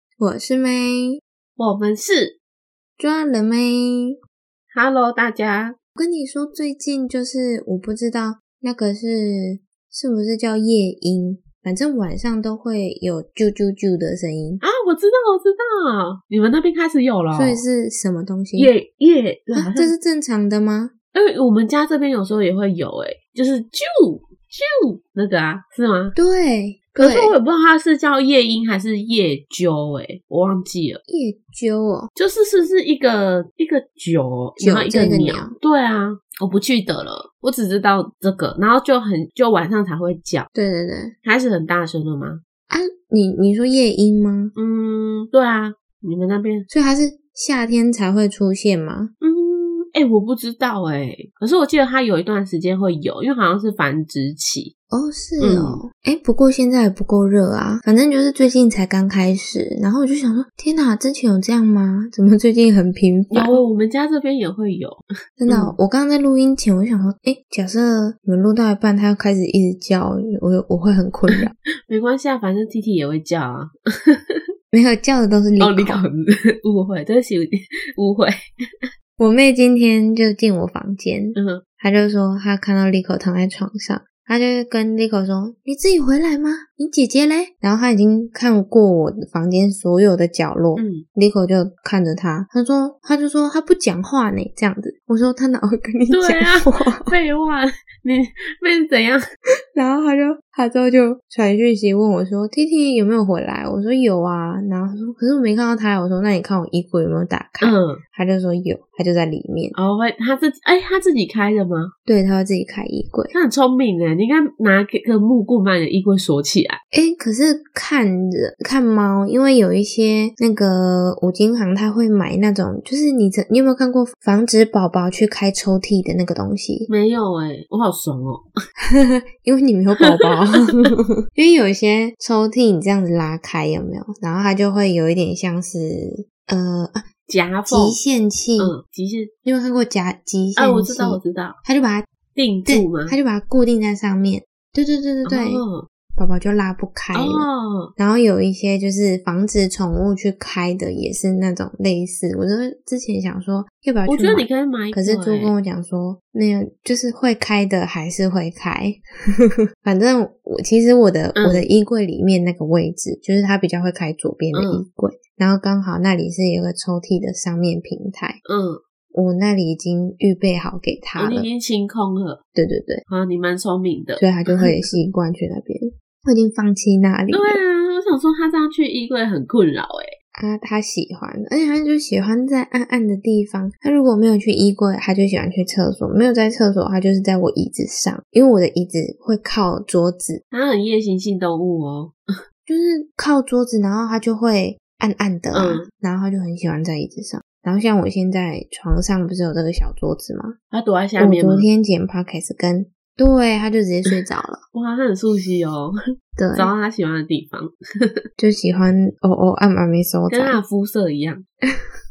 我是妹，我们是抓了妹。 Hello，大家我跟你说，最近就是我不知道那个是是不是叫夜莺，反正晚上都会有啾啾啾的声音，啊，我知道，我知道，你们那边开始有了哦，所以是什么东西？夜夜，好啊像这是正常的吗？因为我们家这边有时候也会有、欸，诶，就是啾啾那个啊，是吗？对，可是对我也不知道它是叫夜莺还是夜啾、欸，诶，我忘记了，夜啾哦，就是是不是一个一个九，九然后一个这个鸟鸟？对啊，我不记得了，我只知道这个，然后就很就晚上才会叫，对对对开始很大声了吗？啊，你你说夜莺吗？嗯，对啊，你们那边，所以它是夏天才会出现吗？嗯，哎、我不知道哎、可是我记得它有一段时间会有，因为好像是繁殖期，哦，是嗯哦，哎、不过现在还不够热啊，反正就是最近才刚开始，然后我就想说，天哪，之前有这样吗？怎么最近很频有繁？我们家这边也会有，真的哦、嗯我刚刚在录音前，我就想说，哎、假设你们录到一半，它要开始一直叫，我我会很困扰。没关系啊，反正 T T 也会叫啊。没有叫的都是你哦，你搞 误会，对不起，误会。我妹今天就进我房间，嗯，她就说她看到 Lico 躺在床上，她就跟 Lico 说：“你自己回来吗？你姐姐嘞？”然后她已经看过我房间所有的角落，嗯， Nico 就看着他，他说，他就说他不讲话呢，这样子。我说他哪会跟你对啊讲话？废话，你被怎样？ 然后他就他之后就传讯息问我说：“T T 有没有回来？”我说有啊。然后他说：“可是我没看到他。”我说：“那你看我衣柜有没有打开？”嗯，他就说有，他就在里面。哦，会他自己，哎、他自己开的吗？对，他会自己开衣柜。他很聪明哎，你应该拿个木棍把你的衣柜锁起来。诶，可是看着看猫，因为有一些那个五金行，他会买那种，就是你这你有没有看过防止宝宝去开抽屉的那个东西？没有哎，欸我好怂哦、因为你没有 宝宝，因为有一些抽屉你这样子拉开有没有？然后它就会有一点像是呃啊夹缝，极限器，嗯，极限。你有没有看过夹极限器？哎，我知道，我知道，它就把它定对住吗？，它就把它固定在上面。对对对对对，哦宝宝就拉不开了。哦，然后有一些就是防止宠物去开的，也是那种类似。我就是之前想说要不要去我买，觉得你可以买一个可欸。是猪跟我讲说，那个就是会开的还是会开， 反正我其实我的、嗯我的衣柜里面那个位置，就是它比较会开左边的嗯衣柜，然后刚好那里是有个抽屉的上面平台，嗯，我那里已经预备好给它哦你了已，经清空了对对对，啊，你蛮聪明的。所以它 就会习惯去那边。我已经放弃那里对了啊，我想说他这样去衣柜很困扰哎、啊，它喜欢，而且它就喜欢在暗暗的地方。它如果没有去衣柜，它就喜欢去厕所；没有在厕所，它就是在我椅子上，因为我的椅子会靠桌子，他很夜行性动物哦。就是靠桌子，然后它就会暗暗的、啊，嗯然后它就很喜欢在椅子上。然后像我现在床上不是有这个小桌子吗？他躲在下我面吗昨？天剪 podcast 跟对，它就直接睡着 了。哇，他很熟悉哦，对，找到他喜欢的地方，就喜欢哦哦按按没收跟他的啊窄。肤色一样。